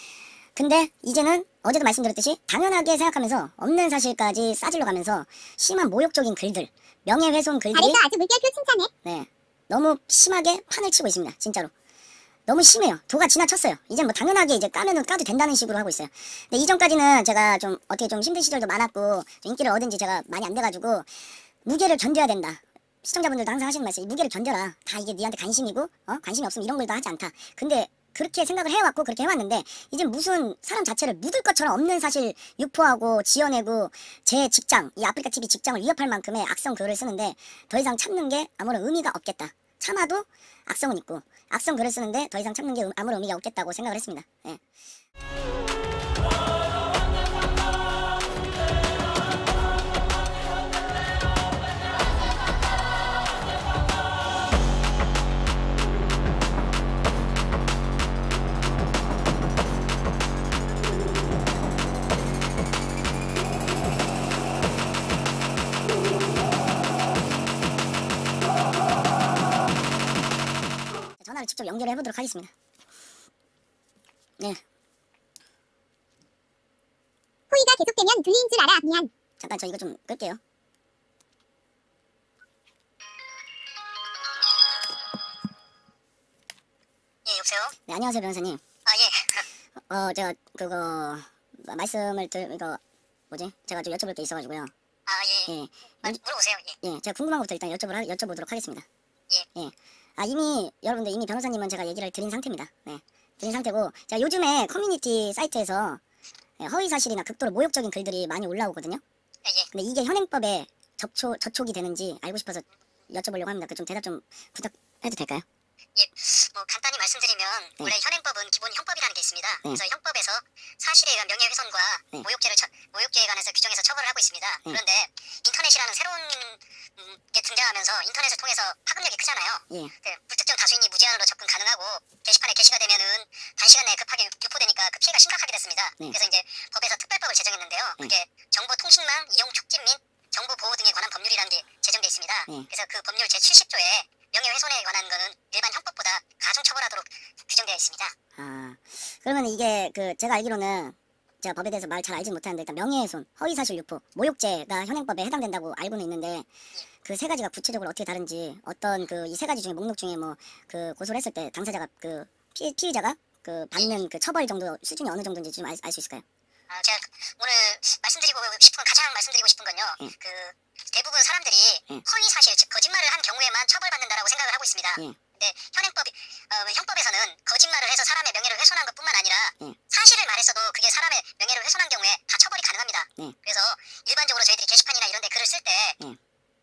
근데 이제는 어제도 말씀드렸듯이 당연하게 생각하면서 없는 사실까지 싸질러 가면서 심한 모욕적인 글들 명예훼손 글들이 아주 물결표 칭찬해. 네. 너무 심하게 판을 치고 있습니다. 진짜로. 너무 심해요. 도가 지나쳤어요. 이제 뭐 당연하게 이제 까면은 까도 된다는 식으로 하고 있어요. 근데 이전까지는 제가 좀 어떻게 좀 힘든 시절도 많았고 좀 인기를 얻은 지 제가 많이 안 돼가지고 무게를 견뎌야 된다. 시청자분들도 항상 하시는 말씀, 무게를 견뎌라. 다 이게 니한테 관심이고, 어? 관심이 없으면 이런 걸도 하지 않다. 근데 그렇게 생각을 해왔고 그렇게 해왔는데 이제 무슨 사람 자체를 묻을 것처럼 없는 사실 유포하고 지어내고 제 직장 이 아프리카 TV 직장을 위협할 만큼의 악성 글을 쓰는데 더 이상 참는 게 아무런 의미가 없겠다. 참아도 악성은 있고 악성 글을 쓰는데 더 이상 참는 게 음- 아무런 의미가 없겠다고 생각을 했습니다. 예. 직접 연결해 보도록 하겠습니다. 네, 호의가 계속되면 불리인 줄 알아. 미안. 잠깐 저 이거 좀 끌게요. 예, 여보세요? 네, 안녕하세요 변호사님. 아, 예. 어 제가 그거 마- 말씀을 들 이거 뭐지? 제가 좀 여쭤볼 게 있어 가지고요. 아, 예. 예, 아, 물어보세요. 예. 예, 제가 궁금한 것부터 일단 여쭤보라, 여쭤보도록 하겠습니다. 예. 예. 아, 이미, 여러분들 이미 변호사님은 제가 얘기를 드린 상태입니다. 네. 드린 상태고, 제가 요즘에 커뮤니티 사이트에서 예, 허위 사실이나 극도로 모욕적인 글들이 많이 올라오거든요. 예, 예. 근데 이게 현행법에 접촉, 저촉이 되는지 알고 싶어서 여쭤보려고 합니다. 그 좀 대답 좀 부탁해도 될까요? 예. 뭐 간단히 말씀드리면 네. 원래 현행법은 기본 형법이라는 게 있습니다. 네. 그래서 형법에서 사실에 의한 명예훼손과 네. 모욕죄를 처, 모욕죄에 관해서 규정해서 처벌을 하고 있습니다. 네. 그런데 인터넷이라는 새로운 음, 게 등장하면서 인터넷을 통해서 파급력이 크잖아요. 예. 그 불특정 다수인이 무제한으로 접근 가능하고 게시판에 게시가 되면은 단시간 내에 급하게 유포되니까 그 피해가 심각하게 됐습니다. 네. 그래서 이제 법에서 특별법을 제정했는데요. 네. 그게 정보통신망 이용 촉진 및 정보 보호 등에 관한 법률이라는 게 제정돼 있습니다. 네. 그래서 그 법률 제 70조에 명예훼손에 관한 거는 일반 형법보다 가중 처벌하도록 규정되어 있습니다. 아, 그러면 이게 그 제가 알기로는 제가 법에 대해서 말 잘 알지 못하는데 일단 명예훼손, 허위사실 유포, 모욕죄가 현행법에 해당된다고 알고는 있는데 그 세 가지가 구체적으로 어떻게 다른지 어떤 그 이 세 가지 중에 목록 중에 뭐 그 고소를 했을 때 당사자가 그 피, 피의자가 그 받는 그 처벌 정도 수준이 어느 정도인지 좀 알 수 있을까요? 아, 제가 오늘 말씀드리고 싶은 건 가장 말씀드리고 싶은 건요. 예. 그 대부분 사람들이 예. 허위 사실, 즉 거짓말을 한 경우에만 처벌받는다라고 생각을 하고 있습니다. 예. 근데 현행법 어, 형법에서는 거짓말을 해서 사람의 명예를 훼손한 것뿐만 아니라 예. 사람의 명예를 훼손한 경우에 다 처벌이 가능합니다. 예. 그래서 일반적으로 저희들이 게시판이나 이런 데 글을 쓸 때꼭 예.